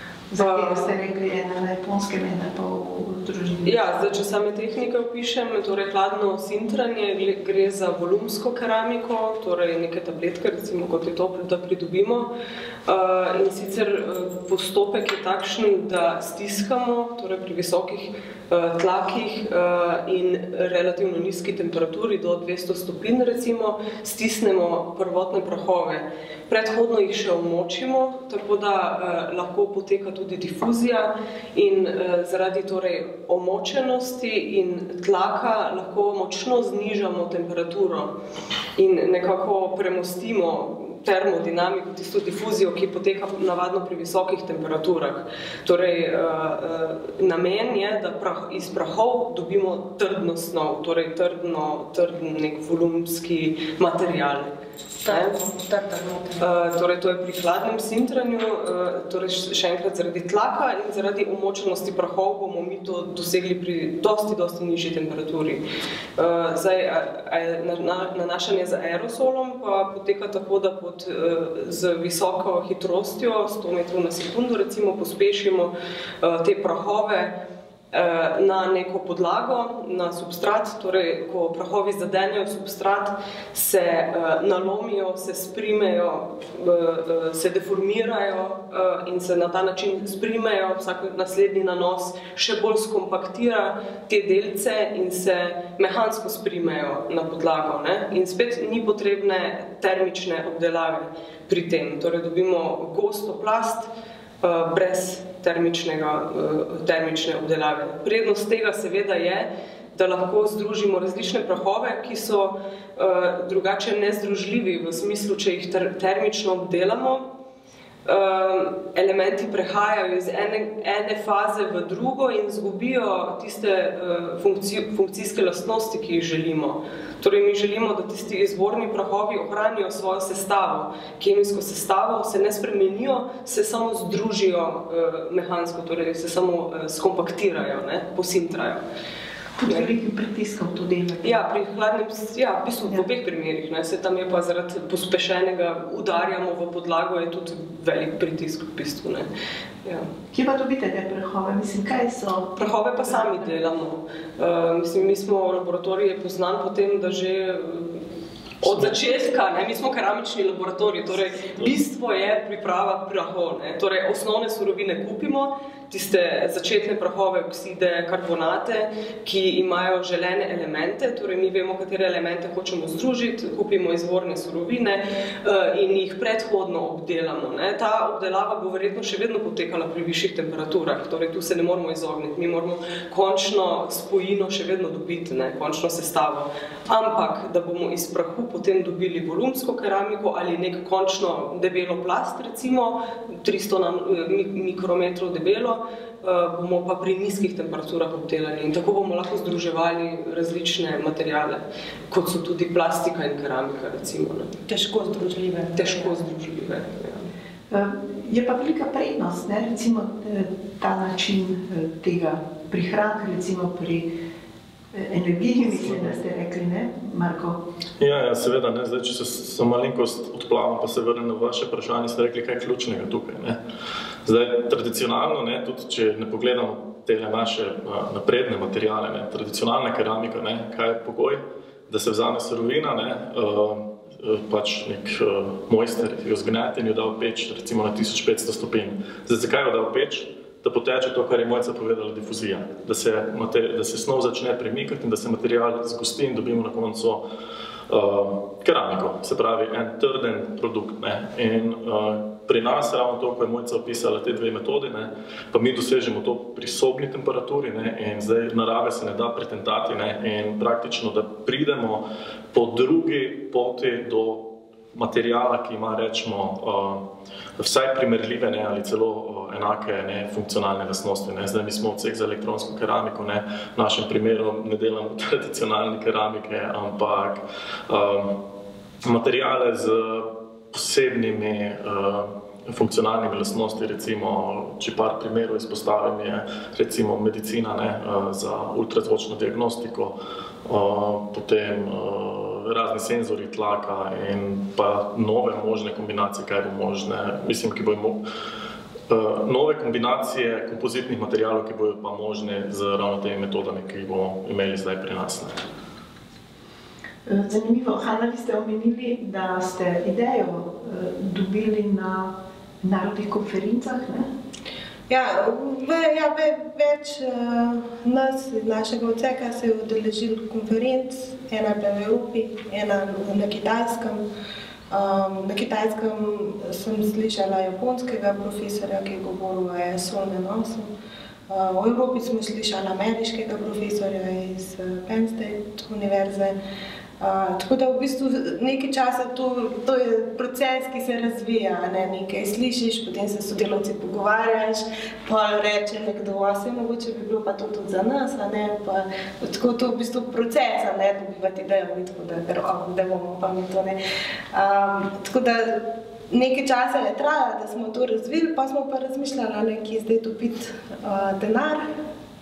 Za katero ste rekli, ena na japonskem, ena pa v družini. Ja, zdaj, če same tehnike opišem, torej hladno sintranje gre za volumsko keramiko, torej neke tabletke, recimo kot je to, da pridobimo. Uh, in sicer postopek je takšen, da stiskamo, torej pri visokih uh, tlakih in relativno nizki temperaturi, do 200 stopinj recimo, stisnemo prvotne prahove. Predhodno jih še omočimo, tako da lahko poteka tudi difuzija in uh, zaradi torej omočenosti in tlaka lahko močno znižamo temperaturo in nekako premostimo termodinamiko, tisto difuzijo, ki poteka navadno pri visokih temperaturah. Torej, uh, namen je, da prah, iz prahov dobimo trdno snov, torej trdno, trden nek volumski material. Uh, torej, to je pri hladnem sintranju, torej še enkrat zaradi tlaka in zaradi umočenosti prahov bomo mi to dosegli pri dosti, dosti nižji temperaturi. Zdaj, nanašanje na, na z aerosolom pa poteka tako, da pod, uh, z visoko hitrostjo, 100 metrov na sekundo recimo, pospešimo uh, te prahove na neko podlago, na substrat, torej ko prahovi zadenejo substrat, se uh, nalomijo, se sprimejo, uh, se deformirajo uh, in se na ta način sprimejo, vsak naslednji nanos še bolj skompaktira te delce in se mehansko sprimejo na podlago. Ne? In spet ni potrebne termične obdelave pri tem, torej dobimo gosto plast, uh, brez termične obdelave. Prednost tega seveda je, da lahko združimo različne prahove, ki so uh, drugače nezdružljivi v smislu, če jih ter termično obdelamo, uh, elementi prehajajo iz ene, ene faze v drugo in zgubijo tiste uh, funkci, funkcijske lastnosti, ki jih želimo. Torej, mi želimo, da tisti izvorni prahovi ohranijo svojo sestavo, kemijsko sestavo, se ne spremenijo, se samo združijo uh, mehansko, torej se samo uh, skompaktirajo, ne, posintrajo. Pod velikim pritiskom to delate? Ja, pri hladnem, ja, v bistvu ja. v obeh primerih, ne, se tam je pa zaradi pospešenega udarjamo v podlago, je tudi velik pritisk v bistvu, ne. Ja. Kje pa dobite te prahove? Mislim, kaj so? Prahove pa sami delamo. Uh, mislim, mi smo v laboratoriji poznan po tem, da že Od začetka, ne, mi smo keramični laboratorij, torej bistvo je priprava prahov. Torej, osnovne surovine kupimo, tiste začetne prahove, okside, karbonate, ki imajo želene elemente, torej mi vemo, katere elemente hočemo združiti, kupimo izvorne surovine uh, in jih predhodno obdelamo. Ne. Ta obdelava bo verjetno še vedno potekala pri višjih temperaturah, torej tu se ne moramo izogniti, mi moramo končno spojino še vedno dobiti, ne, končno sestavo. Ampak, da bomo iz prahu potem dobili volumsko keramiko ali nek končno debelo plast, recimo 300 nam, mikrometrov debelo, bomo pa pri nizkih temperaturah obdelali in tako bomo lahko združevali različne materijale, kot so tudi plastika in keramika, recimo. Ne. Težko združljive. Težko združljive, ja. Je pa velika prednost, ne, recimo ta način tega prihranka, recimo pri energiji, mislim, da ste rekli, ne, Marko? Ja, ja seveda, ne, zdaj, če se samo malenkost odplavam, pa se vrnem na vaše vprašanje, ste rekli, kaj je ključnega tukaj, ne. Zdaj, tradicionalno, ne, tudi če ne pogledamo te naše napredne materijale, ne, tradicionalna keramika, ne, kaj je pogoj, da se vzame surovina, ne, uh, pač nek uh, mojster jo zgnete in jo da v peč, recimo na 1500 stopinj. Zdaj, zakaj jo da v peč? da poteče to, kar je mojca povedala, difuzija, da se, da se snov začne premikati in da se material zgosti in dobimo na koncu uh, keramiko, se pravi en trden produkt. Ne. In uh, pri nas ravno to, ko je mojca opisala te dve metodi, ne, pa mi dosežemo to pri sobni temperaturi ne, in zdaj narave se ne da pretentati ne, in praktično, da pridemo po drugi poti do materijala, ki ima rečemo uh, vsaj primerljive ne, ali celo enake ne, funkcionalne lastnosti. Ne. Zdaj mi smo odsek za elektronsko keramiko, ne, v našem primeru ne delamo tradicionalne keramike, ampak um, materijale z posebnimi uh, funkcionalnimi lastnosti, recimo, če par primerov izpostavim, je recimo medicina ne, uh, za ultrazvočno diagnostiko, uh, potem uh, razni senzori tlaka in pa nove možne kombinacije, kaj bo možne, mislim, ki bojo uh, nove kombinacije kompozitnih materijalov, ki bojo pa možne z ravno temi metodami, ki jih bomo imeli zdaj pri nas. Ne. Zanimivo, Hanna, vi ste omenili, da ste idejo uh, dobili na narodnih konferencah, ne? Ja, ve, ja ve, več uh, nas, našega odseka, se je udeležil konferenc, ena je bila v Evropi, ena na Kitajskem. Um, na Kitajskem sem slišala japonskega profesorja, ki je govoril o ESO-ne nosu. Uh, v Evropi smo slišali ameriškega profesorja iz Penn State univerze. Uh, tako da v bistvu nekaj časa to, to je proces, ki se razvija, ne, nekaj slišiš, potem se sodelavci pogovarjaš, pa reče nekdo, a se mogoče bi bilo pa to tudi za nas, pa tako to v bistvu proces, a ne, dobivati idejo, mi tako da, oh, da bomo pa mi to ne. Um, tako da nekaj časa je trajalo, da smo to razvili, pa smo pa razmišljali, ne, ki je zdaj dobiti uh, denar,